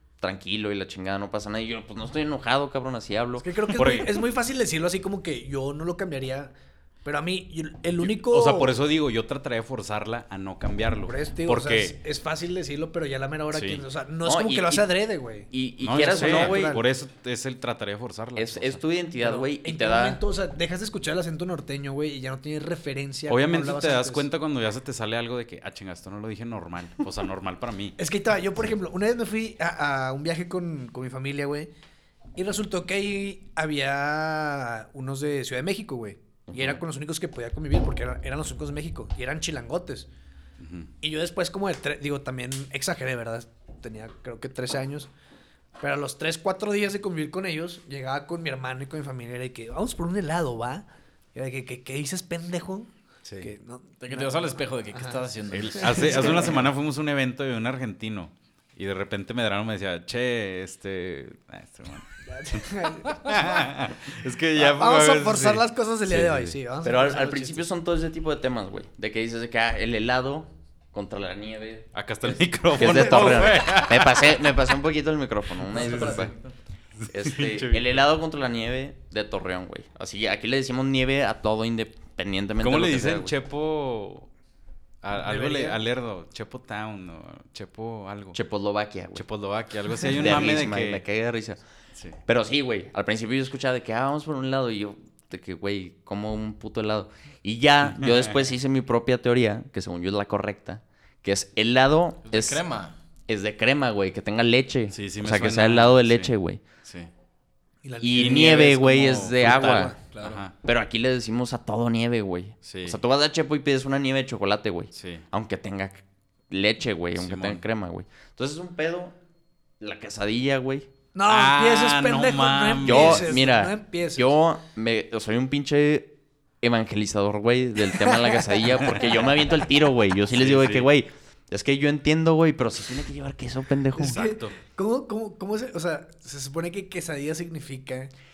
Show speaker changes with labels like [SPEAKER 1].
[SPEAKER 1] tranquilo y la chingada no pasa nada. Y yo, pues no estoy enojado, cabrón, así hablo.
[SPEAKER 2] Es que creo que es
[SPEAKER 3] Por
[SPEAKER 2] muy,
[SPEAKER 3] ahí.
[SPEAKER 2] es muy fácil decirlo así como que yo no lo cambiaría. Pero a mí, yo- el único...
[SPEAKER 3] O sea, por eso digo, yo trataré de forzarla a no cambiarlo.
[SPEAKER 2] Por eso te digo, o sea,
[SPEAKER 3] porque...
[SPEAKER 2] es, es fácil decirlo, pero ya a la mera hora...
[SPEAKER 3] Sí.
[SPEAKER 2] quien- o sea, no, es
[SPEAKER 1] No,
[SPEAKER 2] como
[SPEAKER 1] y-
[SPEAKER 2] que lo hace
[SPEAKER 1] y-
[SPEAKER 2] adrede, güey.
[SPEAKER 1] Y, y
[SPEAKER 3] No, ya
[SPEAKER 1] quieras o
[SPEAKER 3] sé,
[SPEAKER 1] no, güey,
[SPEAKER 3] Por eso es el trataré de forzarla.
[SPEAKER 1] es,
[SPEAKER 3] o sea.
[SPEAKER 1] es tu identidad,
[SPEAKER 2] Pero,
[SPEAKER 1] güey, y
[SPEAKER 2] ¿en
[SPEAKER 1] te
[SPEAKER 2] qué
[SPEAKER 1] da...
[SPEAKER 2] momento, o sea, dejas de escuchar el acento norteño, güey, y ya no tienes referencia. a cómo
[SPEAKER 3] Obviamente
[SPEAKER 2] hablabas
[SPEAKER 3] te das
[SPEAKER 2] antes.
[SPEAKER 3] cuenta cuando ya se te sale algo de que, ah, chinga, esto no lo dije normal. O sea, normal para mí.
[SPEAKER 2] Es que ahí te va, yo, por ejemplo, una vez me fui a, a un viaje con, con mi familia, güey. Y resultó que ahí había unos de Ciudad de México, güey. Y eran con los únicos que podía convivir, porque eran, eran los únicos de México. Y eran chilangotes.
[SPEAKER 3] Ujú.
[SPEAKER 2] Y yo después como de tres, digo, también exageré, ¿verdad? Tenía creo que 13 años. Pero a los 3, 4 días de convivir con ellos, llegaba con mi hermano y con mi familia y era de que, vamos por un helado, ¿va? Y era de que, que, ¿qué dices, pendejo?
[SPEAKER 3] Sí.
[SPEAKER 2] Que no-
[SPEAKER 4] De que te vas al espejo de que, ¿qué estás haciendo?
[SPEAKER 3] Hace, hace una semana fuimos a un evento de un argentino. Y de repente Medrano me decía, che, este. ah, este man". es que ya.
[SPEAKER 2] Ah, Vamos a
[SPEAKER 3] veces
[SPEAKER 2] forzar
[SPEAKER 3] sí.
[SPEAKER 2] las cosas del día
[SPEAKER 3] Sí,
[SPEAKER 2] de
[SPEAKER 3] sí,
[SPEAKER 2] hoy,
[SPEAKER 3] sí.
[SPEAKER 2] sí. vamos a
[SPEAKER 1] Pero al,
[SPEAKER 2] forzar
[SPEAKER 1] al
[SPEAKER 2] los
[SPEAKER 1] principio
[SPEAKER 2] chistes.
[SPEAKER 1] son todo ese tipo de temas, güey. De que dices de que ah, el helado contra la nieve.
[SPEAKER 3] Acá está el micrófono.
[SPEAKER 1] Que es de
[SPEAKER 3] no,
[SPEAKER 1] Torreón.
[SPEAKER 3] güey.
[SPEAKER 1] Me pasé, me pasé un poquito el micrófono, una disculpa.
[SPEAKER 3] Pinche
[SPEAKER 1] Este, el
[SPEAKER 3] micrófono.
[SPEAKER 1] helado contra la nieve de Torreón, güey. Así, aquí le decimos nieve a todo independientemente
[SPEAKER 3] ¿Cómo
[SPEAKER 1] de lo
[SPEAKER 3] le
[SPEAKER 1] que
[SPEAKER 3] dicen
[SPEAKER 1] sea, güey.
[SPEAKER 3] Chepo. a- algo le,
[SPEAKER 2] Debería.
[SPEAKER 3] al Lerdo? Chepo Town, o Chepo algo.
[SPEAKER 1] Cheposlovaquia, güey.
[SPEAKER 3] Cheposlovaquia, algo así. Hay un
[SPEAKER 1] De
[SPEAKER 3] mame de
[SPEAKER 1] risa, Me
[SPEAKER 3] que.
[SPEAKER 1] cagué de risa.
[SPEAKER 3] Sí.
[SPEAKER 1] Pero sí, güey. Al principio yo escuchaba de que ah, vamos por un lado y yo, de que, güey, como un puto helado. Y ya, yo después hice mi propia teoría, que según yo es la correcta, que es helado
[SPEAKER 4] Es de crema.
[SPEAKER 1] es de crema, güey, que tenga leche.
[SPEAKER 3] Sí, sí
[SPEAKER 1] o
[SPEAKER 3] me
[SPEAKER 1] sea, que
[SPEAKER 3] suena,
[SPEAKER 1] sea helado de
[SPEAKER 3] sí.
[SPEAKER 1] leche, güey.
[SPEAKER 3] sí.
[SPEAKER 2] la-
[SPEAKER 1] Y,
[SPEAKER 3] Y nieve
[SPEAKER 1] nieve,
[SPEAKER 3] es
[SPEAKER 1] güey,
[SPEAKER 3] como
[SPEAKER 1] es de
[SPEAKER 3] frutal,
[SPEAKER 1] agua.
[SPEAKER 4] Claro.
[SPEAKER 3] Ajá.
[SPEAKER 1] Pero aquí le decimos a todo nieve, güey.
[SPEAKER 3] Sí.
[SPEAKER 1] O sea, tú vas a Chepo y pides una nieve de chocolate, güey.
[SPEAKER 3] Sí.
[SPEAKER 1] Aunque tenga leche, güey, aunque
[SPEAKER 3] Simón.
[SPEAKER 1] tenga crema, güey. Entonces es un pedo la quesadilla, güey.
[SPEAKER 2] No,
[SPEAKER 3] Ah,
[SPEAKER 2] empieces,
[SPEAKER 3] no
[SPEAKER 2] pendejo. No,
[SPEAKER 3] mames.
[SPEAKER 1] Yo,
[SPEAKER 2] empieces.
[SPEAKER 1] mira,
[SPEAKER 2] no empieces.
[SPEAKER 1] yo me, soy un pinche evangelizador, güey, del tema de la quesadilla, porque yo me aviento el tiro, güey. Yo sí, les
[SPEAKER 3] Sí,
[SPEAKER 1] digo de
[SPEAKER 3] sí.
[SPEAKER 1] que, güey, es que yo entiendo, güey, pero sí tiene que llevar queso, pendejo.
[SPEAKER 2] Es que,
[SPEAKER 3] Exacto.
[SPEAKER 2] ¿Cómo, cómo, cómo se, o sea, se supone que quesadilla significa?